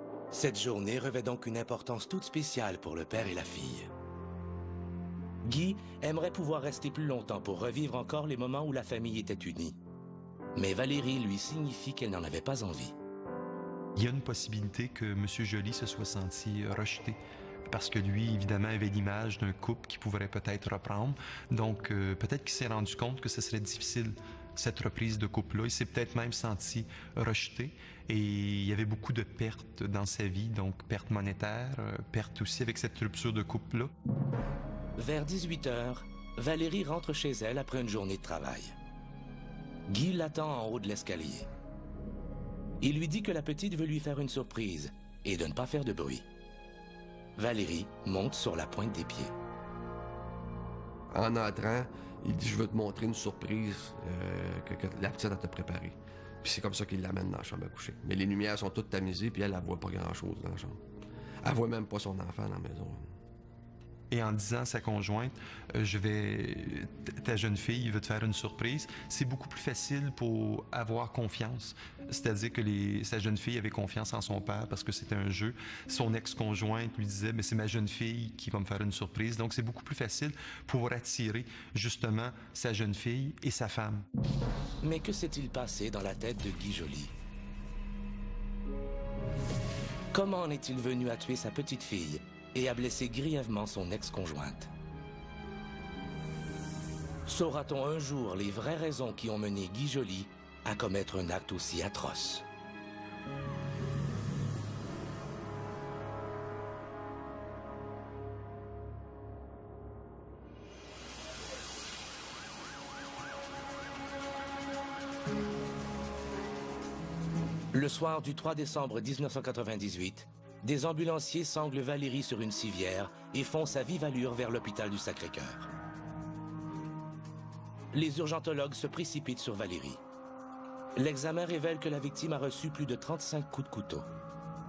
Cette journée revêt donc une importance toute spéciale pour le père et la fille. Guy aimerait pouvoir rester plus longtemps pour revivre encore les moments où la famille était unie. Mais Valérie lui signifie qu'elle n'en avait pas envie. Il y a une possibilité que M. Joly se soit senti rejeté parce que lui, évidemment, avait l'image d'un couple qui pourrait peut-être reprendre. Donc, euh, peut-être qu'il s'est rendu compte que ce serait difficile, cette reprise de couple-là. Il s'est peut-être même senti rejeté. Et il y avait beaucoup de pertes dans sa vie, donc pertes monétaires, euh, pertes aussi avec cette rupture de couple-là. Vers 18 heures, Valérie rentre chez elle après une journée de travail. Guy l'attend en haut de l'escalier. Il lui dit que la petite veut lui faire une surprise et de ne pas faire de bruit. Valérie monte sur la pointe des pieds. En entrant, il dit Je veux te montrer une surprise euh, que, la petite a te préparée. Puis c'est comme ça qu'il l'amène dans la chambre à coucher. Mais les lumières sont toutes tamisées, puis elle, elle voit pas grand-chose dans la chambre. Elle voit même pas son enfant dans la maison. Et en disant à sa conjointe, euh, je vais, ta jeune fille veut te faire une surprise, c'est beaucoup plus facile pour avoir confiance. C'est-à-dire que sa jeune fille avait confiance en son père parce que c'était un jeu. Son ex-conjointe lui disait, mais c'est ma jeune fille qui va me faire une surprise. Donc c'est beaucoup plus facile pour attirer justement sa jeune fille et sa femme. Mais que s'est-il passé dans la tête de Guy Joly? Comment en est-il venu à tuer sa petite fille? Et à blesser grièvement son ex-conjointe. Saura-t-on un jour les vraies raisons qui ont mené Guy Joly à commettre un acte aussi atroce? Le soir du 3 décembre 1998, des ambulanciers sanglent Valérie sur une civière et foncent à vive allure vers l'hôpital du Sacré-Cœur. Les urgentologues se précipitent sur Valérie. L'examen révèle que la victime a reçu plus de 35 coups de couteau.